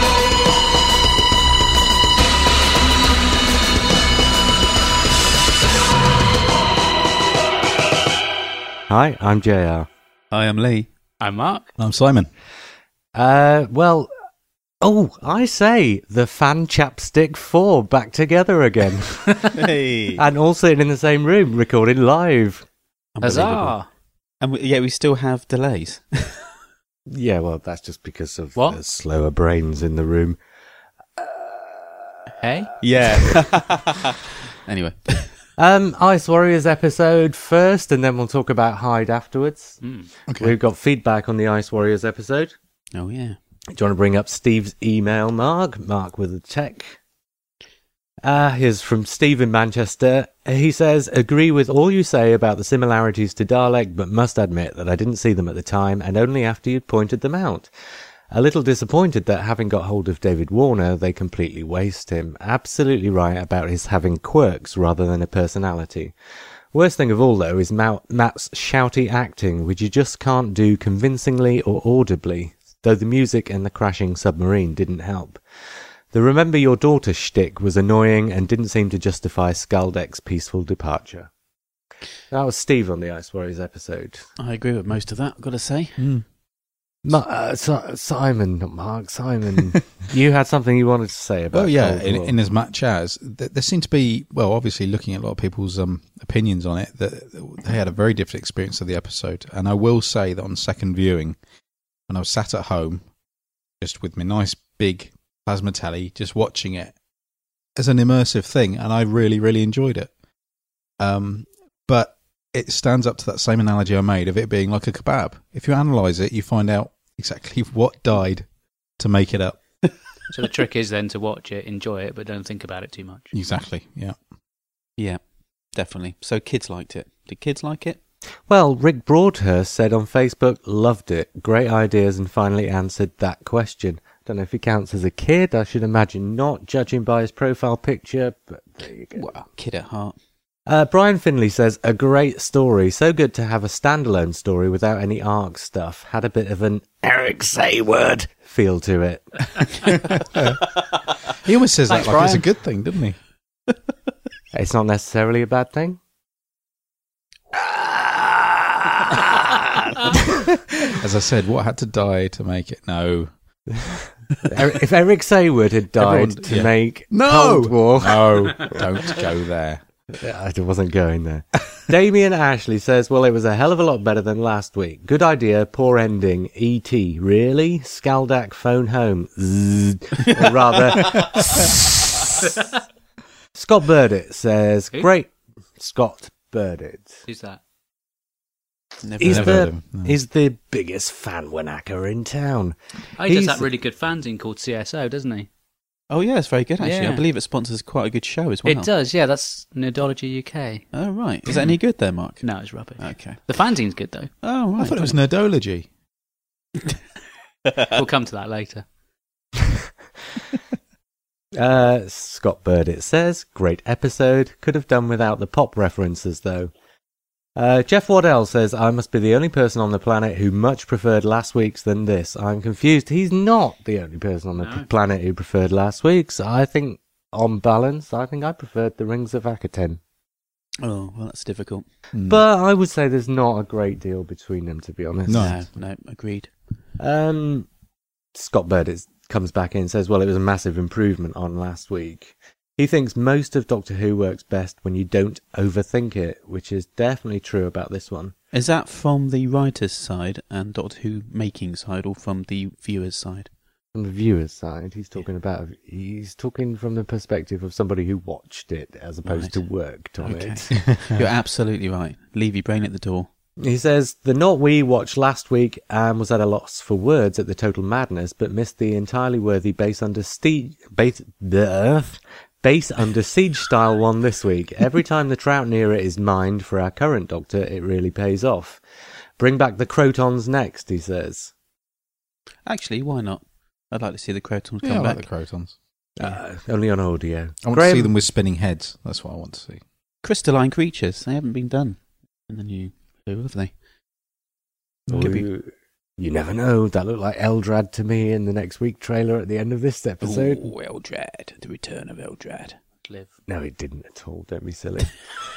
Hi, I'm JR. I am Lee. I'm Mark. I'm Simon. Uh, well, oh, I say the fan chapstick four back together again, Hey. and all sitting in the same room recording live. Huzzah! And we, yeah, we still have delays. Yeah, well, that's just because of What? the slower brains in the room. Hey? Yeah. anyway. Um, Ice Warriors episode first, and then we'll talk about Hyde afterwards. We've got feedback on the Ice Warriors episode. Oh yeah. Do you want to bring up Steve's email, Mark? Mark with a tech. Uh, here's from Steve in Manchester. He says, Agree with all you say about the similarities to Dalek, but must admit that I didn't see them at the time and only after you'd pointed them out. A little disappointed that having got hold of David Warner, they completely waste him. Absolutely right about his having quirks rather than a personality. Worst thing of all, though, is Mou- Matt's shouty acting, which you just can't do convincingly or audibly, though the music and the crashing submarine didn't help. The Remember Your Daughter shtick was annoying and didn't seem to justify Skaldek's peaceful departure. That was Steve on the Ice Warriors episode. I agree with most of that, I've got to say. Mm. Ma- uh, Si- Simon, not Mark, Simon, you had something you wanted to say about Oh yeah, Cold in, War. in as much as th- there seemed to be well, obviously looking at a lot of people's um, opinions on it, that they had a very different experience of the episode. And I will say that on second viewing, when I was sat at home, just with my nice big plasma telly, just watching it as an immersive thing, and I really, really enjoyed it. Um, but it stands up to that same analogy I made of it being like a kebab. If you analyze it, you find out exactly what died to make it up. So the trick is then to watch it, enjoy it, but don't think about it too much. Exactly. Yeah. Yeah, definitely. So kids liked it. Did kids like it? Well, Rick Broadhurst said on Facebook, loved it. Great ideas and finally answered that question. Don't know if he counts as a kid. I should imagine not, judging by his profile picture, but there you go. Wow. Kid at heart. Uh, Brian Finley says, a great story. So good to have a standalone story without any arc stuff. Had a bit of an Eric Sayward feel to it. He always says Thanks, that like it's Brian. a good thing, doesn't he? It's not necessarily a bad thing. As I said, what had to die to make it? No. Eric- if Eric Sayward had died Everyone- to yeah. make No! Cold War, No, don't go there. I wasn't going there. Damien Ashley says, Well, it was a hell of a lot better than last week. Good idea, poor ending. E.T. Really? Skaldak phone home. Zzz. Or rather, Scott Burdett says, Who? Great. Scott Burdett. Who's that? Never He's Never heard the, of him, no. he's the biggest fan wanacker in town. Oh, he He's- does that really good fanzine called CSO, doesn't he? Oh yeah, it's very good actually. I Yeah. believe it sponsors quite a good show as well. It does, yeah. That's Nerdology UK. Oh right. Is that any good there, Mark? No, it's rubbish. Okay. The fanzine's good, though. Oh right. I thought it was nerdology. We'll come to that later. Uh, Scott Bird, it says. Great episode. Could have done without the pop references, though. Uh, Jeff Waddell says, I must be the only person on the planet who much preferred last week's than this. I'm confused. He's not the only person on the No. p- planet who preferred last week's. I think, on balance, I think I preferred the Rings of Akaten. Oh well, that's difficult. Hmm. But I would say there's not a great deal between them, to be honest. No. No, no, agreed. Um, Scott Bird is, comes back in and says, Well, it was a massive improvement on last week. He thinks most of Doctor Who works best when you don't overthink it, which is definitely true about this one. Is that from the writer's side and Doctor Who making side, or from the viewer's side? From the viewer's side, he's talking about, he's talking from the perspective of somebody who watched it as opposed Right. to worked on Okay. it. You're absolutely right. Leave your brain at the door. He says the Not We watched last week and was at a loss for words at the total madness, but missed the entirely worthy base under siege base the base under siege style one this week. Every time the Troutnera is mined for our current Doctor, it really pays off. Bring back the Crotons next, he says. Actually, why not? I'd like to see the Crotons Yeah, come I back. like the Crotons. Uh, only on audio. I want Graham- to see them with spinning heads. That's what I want to see. Crystalline creatures. They haven't been done in the new Who have they? Could be- Ooh, You never know. That looked like Eldrad to me in the next week trailer at the end of this episode. Ooh, Eldrad. The return of Eldrad. Live. No, it didn't at all. Don't be silly.